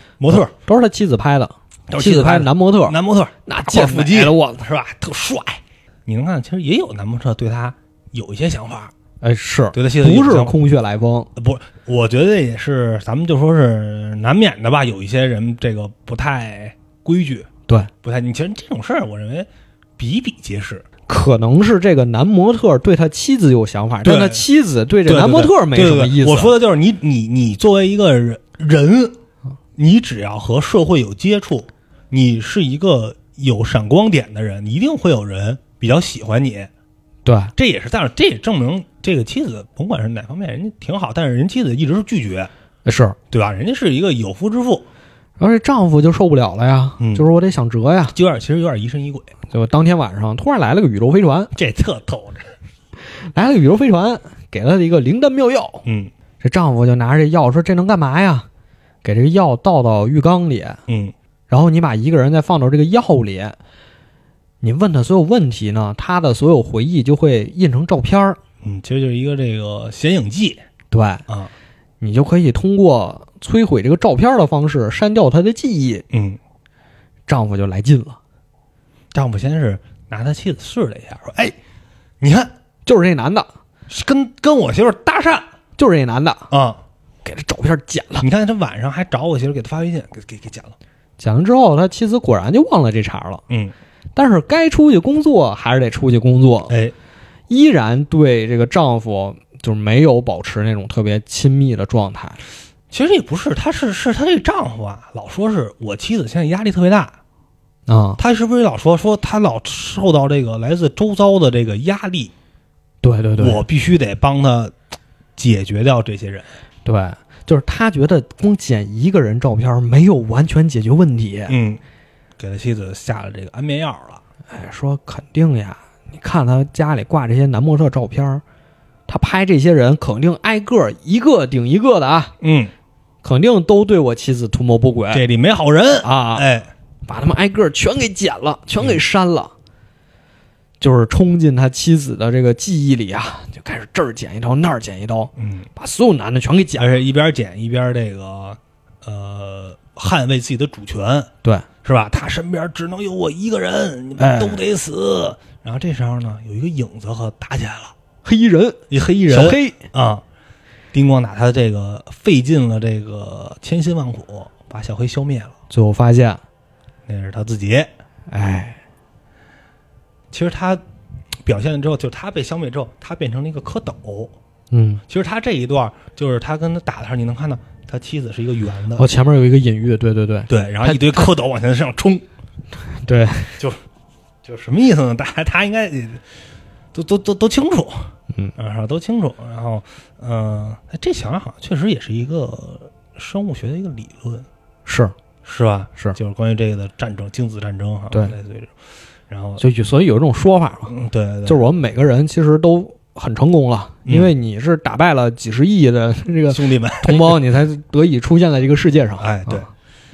模特儿，都是他妻子拍的，都是妻妻子子拍拍的的男模特，男模特儿，那健健腹肌美了我，是吧？特帅。你能看，其实也有男模特对他有一些想法，哎，是对他现在不是有空穴来风？不？我觉得也是，咱们就说是难免的吧。有一些人这个不太规矩，对，不太。你其实这种事儿，我认为比比皆是。可能是这个男模特对他妻子有想法，对但他妻子对这对男模特没对什对么对意思。啊我说的就是你，你，你作为一个人人，嗯你只要和社会有接触，你是一个有闪光点的人，一定会有人比较喜欢你。对，这也是，但是这也证明这个妻子，甭管是哪方面，人家挺好，但是人妻子一直是拒绝，哎是。对吧？人家是一个有夫之妇，然后这丈夫就受不了了呀，嗯就是我得想辙呀。就有点其实有点疑神疑鬼，就当天晚上突然来了个宇宙飞船，这特逗着。来了个宇宙飞船，给了一个灵丹妙药。嗯这丈夫就拿着这药说：“这能干嘛呀？”给这个药倒到浴缸里，嗯然后你把一个人再放到这个药里，你问他所有问题呢，他的所有回忆就会印成照片儿。嗯，其实就是一个这个显影剂对啊，你就可以通过摧毁这个照片儿的方式删掉他的记忆。嗯。丈夫就来劲了，丈夫先是拿他妻子试了一下，说：“哎，你看，就是这男的，跟跟我媳妇儿搭讪就是这男的，啊，给这照片儿剪了，你看他晚上还找我媳妇儿给他发微信，给给给剪了。剪了之后，他妻子果然就忘了这茬儿了。嗯，但是该出去工作还是得出去工作，哎，依然对这个丈夫就是没有保持那种特别亲密的状态。其实也不是，他是是他这丈夫啊，老说是我妻子现在压力特别大，啊、他是不是老说说他老受到这个来自周遭的这个压力，对对对，我必须得帮他解决掉这些人。对，就是他觉得光剪一个人照片儿没有完全解决问题。嗯，给他妻子下了这个安眠药了。哎，说肯定呀，你看他家里挂这些男模特照片儿，他拍这些人肯定挨个儿一个顶一个的啊，嗯，肯定都对我妻子图谋不轨这里没好人。啊，哎，把他们挨个儿全给剪了，全嗯给删了。就是冲进他妻子的这个记忆里啊，就开始这儿剪一刀，那儿剪一刀，嗯，把所有男的全给剪。而且一边捡一边这个呃捍卫自己的主权，对，是吧？他身边只能有我一个人，你哎们都得死。然后这时候呢，有一个影子和打起来了。黑衣人，一黑衣小人黑，啊，丁光打他这个费尽了这个千辛万苦把小黑消灭了，最后发现，那是他自己。哎，其实他表现了之后，就是他被消灭之后，他变成了一个蝌蚪。嗯，其实他这一段就是他跟他打的时候，你能看到他妻子是一个圆的，哦，前面有一个隐喻，对 对对对，然后一堆蝌蚪往他身上冲，对，就是什么意思呢？大 家他应该也都都都都清楚，嗯啊，都清楚。然后，嗯、呃，这想想好像确实也是一个生物学的一个理论，是，是吧？是就是关于这个的战争，精子战争哈，对类似于这种。然后，就有所以有一种说法嘛，嗯，对，对就是我们每个人其实都很成功了，嗯因为你是打败了几十亿的这个兄弟们，同胞，你才得以出现在这个世界 上。哎对啊